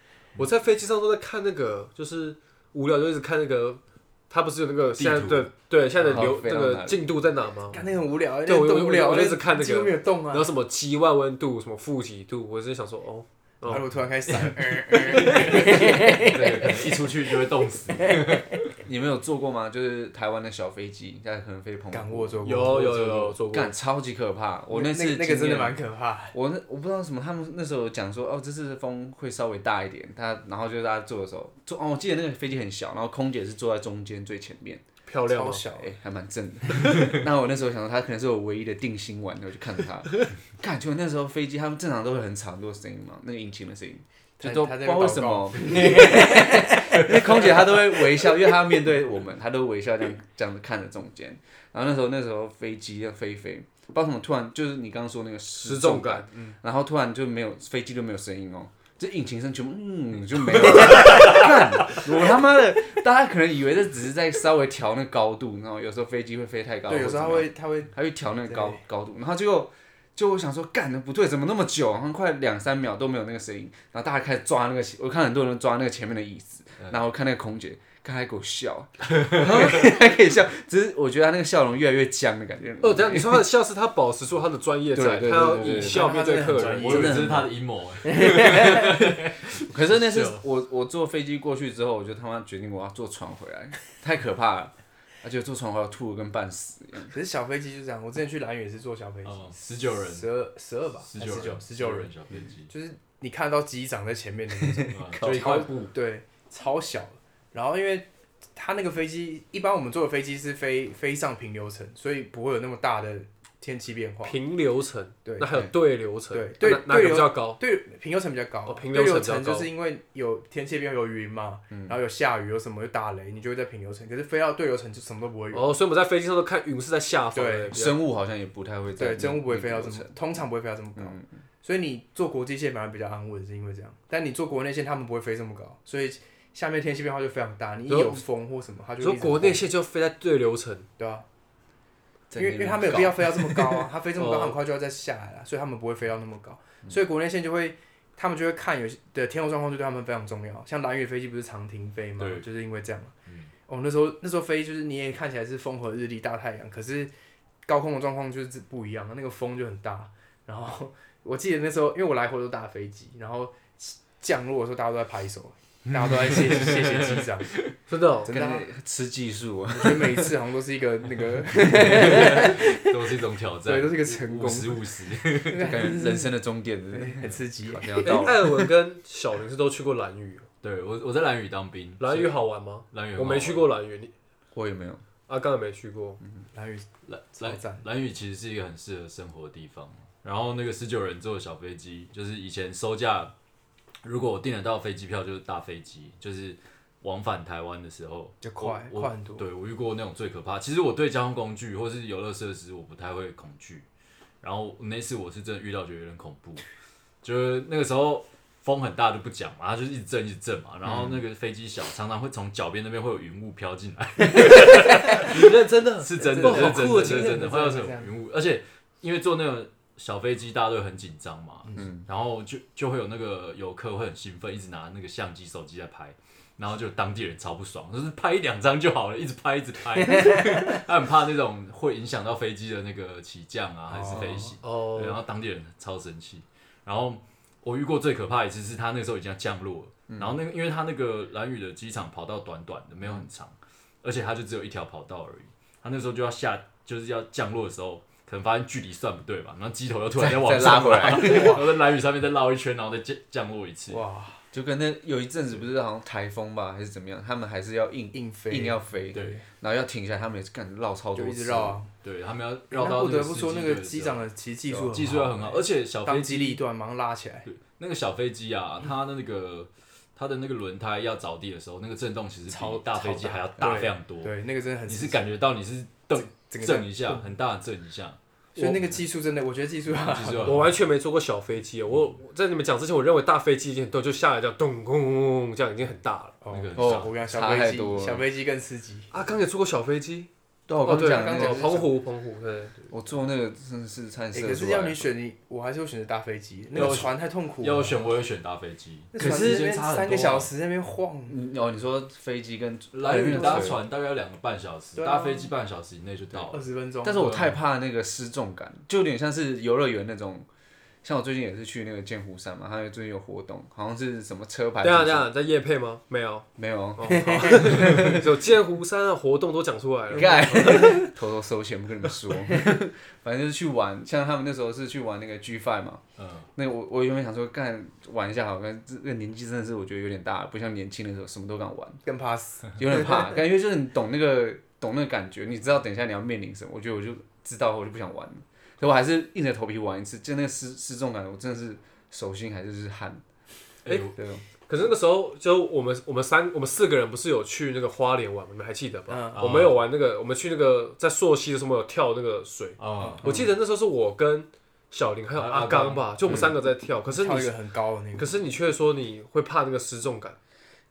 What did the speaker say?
我在飞机上都在看那个，就是无聊就一直看那个，他不是有那个地现在图对对现在的流好飞那到哪个里进度在哪吗？看那个很无聊，那对我个动不了，我就一直看那个几乎没有动然啊后。什么几万温度，什么负几度，我就想说哦，然后我突然开始闪，对，可能一出去就会冻死。你们有坐过吗？就是台湾的小飞机，在可能飞澎湖，敢握坐过，有有有有做过，干超级可怕。我那次经验那个真的蛮可怕。我那我不知道什么，他们那时候有讲说哦，这次的风会稍微大一点，他然后就是大家坐的时候坐哦，我记得那个飞机很小，然后空姐是坐在中间最前面，漂亮吗超？小哎、还蛮正的。 那我那时候想说，他可能是我唯一的定心丸，我就看着他， 感觉那时候飞机他们正常都会很吵很多声音嘛，那个引擎的声音。就都不他他在知道那边为什么， 那空姐她都会微笑，因为她面对我们，她都微笑这样这样子看着中间。然后那时候那时候飞机要飞一飞，不知道怎么突然就是你刚刚说那个失失重重感，然后突然就没有飞机就没有声音哦，这引擎声全部嗯就没有了。 看我他妈的，大家可能以为这只是在稍微调那高度，然后有时候飞机会飞太高，对，有时候他或者会他会怎么样它会调那个高高度，然后结果就我想说，干的不对，怎么那么久，好像快两三秒都没有那个声音，然后大家开始抓那个，我看很多人抓那个前面的椅子，嗯然后我看那个空姐。看她还给我笑， 然后还可以笑，只是我觉得她那个笑容越来越僵的感觉。哦，等一下你说他的笑是他保持住他的专业在，对对他要对对以对笑面对客他真的很专人业。我以为这是他的阴谋，哎可是那是次哦我我坐飞机过去之后，我就他妈决定我要坐船回来， 太可怕了，而且坐船回来吐的跟半死一样。可是小飞机就这样，我之前去兰屿也是坐小飞机，嗯，十九人，十二十二吧，十还是九九人，哎十九人，小飞机，就是你看得到机长在前面的那种，嗯就一块布，对，超小的。然后因为它那个飞机，一般我们坐的飞机是飞飞上平流层，所以不会有那么大的天气变化。平流层，对那还有对流层，对对那哪个对比较高？对，平流层比较高。哦平对流流层比较就高嗯是因为有天气变化有云嘛，然后有下雨有什么有打雷，你就会在平流层。可是飞到对流层就什么都不会有。哦，所以我们在飞机上都看云是在下方的，对比较生物好像也不太会在对，真物不会飞到这那么个，通常不会飞到这么高。嗯所以你做国际线反而比较安稳，是因为这样。但你做国内线，他们不会飞这么高，所以下面天气变化就非常大。你一然后有风或什么，它就所一以直国内晃线就飞在对流层，对啊，在因那为因边为他没有必要搞飞到这么高啊，他飞这么高哦很快就要再下来了，所以他们不会飞到那么高。所以国内线就会，他们就会看有些的天候状况，就对他们非常重要。像蓝宇飞机不是常停飞嘛，对就是因为这样嘛。哦，那时候那时候飞就是你也看起来是风和日丽大太阳，可是高空的状况就是不一样，那个风就很大。然后 我记得那时候，因为我来回都搭飞机，然后降落的时候大家都在拍手，大家都在谢谢谢谢机长，真的哦、真的啊、跟吃 技术啊，我觉得每一次好像都是一个那个，都是一种挑战，对，都是一个成五功，十五十， 感觉人生的终点对很刺激好。像要哎到了。艾尔文跟小林是都去过蓝 屿，对我我在蓝屿当兵，蓝屿好玩吗？蓝屿很我好玩没去过蓝屿，你我也没有，阿刚也没去过，蓝宇蓝超蓝赞蓝屿其实是一个很适合生活的地方。然后那个十九人座的小飞机，就是以前收价，如果我订得到飞机票，就是大飞机，就是往返台湾的时候就快我我快很多对我遇过那种最可怕。其实我对交通工具或是游乐设施我不太会恐惧，然后那次我是真的遇到觉得有点恐 怖，就是那个时候风很大就不讲嘛，它就是一直震一直震嘛，然后那个飞机小，常常会从脚边那边会有云雾飘进来。你认真的？是真哇的，好是真酷的，的经是真验的，会有什么云雾？而且因为坐那种小飞机，大家都会很紧张嘛，嗯，然后就就会有那个游客会很兴奋，一直拿那个相机、手机在拍，然后就当地人超不爽， 就是拍一两张就好了，一直拍一 直拍，他很怕那种会影响到飞机的那个起降啊，还是飞行，哦对，啊然后当地人超生气，然后我遇过最可怕一次是他那时候已经要降落了，嗯然后那个因为他那个蓝雨的机场跑道短短的，没有很长，而且它就只有一条跑道而已。他那时候就要下，就是要降落的时候，可能发现距离算不对吧，然后机头又突然间往再上拉回来，然后在蓝雨上面再绕一圈，然后再降降落一次。哇， 就跟那有一阵子不是好像台风吧，还是怎么样，他们还是要硬硬飞硬要飞，对，然后要停下来，他们也是干绕超就多一次直绕，啊。对他们要绕那到不得司不机说，那队个的时机候长的其实技术技术要很好，而且小飞当机机立断，马上拉起来。对，那个小飞机啊，它的那个它的那个轮胎要着地的时候，那个震动其实超比大飞机超大还要大对非常多。对，那个真的很你刺激，是感觉到你是动整个震一下，很大的震一下，所以那个技术真的，我觉得技术其实我完全没坐过小飞机，哦我我在你们讲之前，我认为大飞机已经很多，就下来这样咚咚咚咚，这样已经很大了。哦那个哦，我跟你讲，小差飞太多机，了小飞机更刺激。阿刚也坐过小飞机，对啊，我刚哦对刚讲刚那哦刚个讲，澎湖澎湖对，我做那个真的是差点欸射可出是要来你。选，你我还是会选择搭飞机，那个船太痛苦了。要选我也选大飞机，啊那可船是在那边三个小时在那边晃，你哦，你说飞机跟呃来很回远搭的船大概要两个半小时，对啊搭飞机半小时以内就到二了。十分钟。但是我太怕那个失重感，就有点像是游乐园那种。像我最近也是去那个剑湖山嘛，它最近有活动，好像是什么车牌等一下啊比等一赛，下，啊在夜配吗？没有， 没有，啊哦，好有剑湖山的活动都讲出哦来了，盖， 偷偷收钱不跟你们说， 反正就是去玩，像他们那时候是去玩那个 G Five 嘛，嗯，那我我原本想说干玩一下好，但这个年纪真的是我觉得有点大了，不像年轻的时候什么都敢玩，更怕死。 有点怕，感觉就是你懂那个懂那个感觉，你知道等一下你要面临什么，我觉得我就知道我就不想玩了，所以我还是硬着头皮玩一次，就那个失失重感，我真的是手心还是是汗，哎，对，可是那个时候，就我们我们三我们四个人不是有去那个花莲玩吗，你们还记得吧？啊嗯哦我们有玩那个，我们去那个在溯溪的时候，我们有跳那个水。啊，我记得那时候是我跟小林还有啊阿刚吧，就我们三个在跳。可是跳一个你，很高的那个，可是你却说你会怕那个失重感。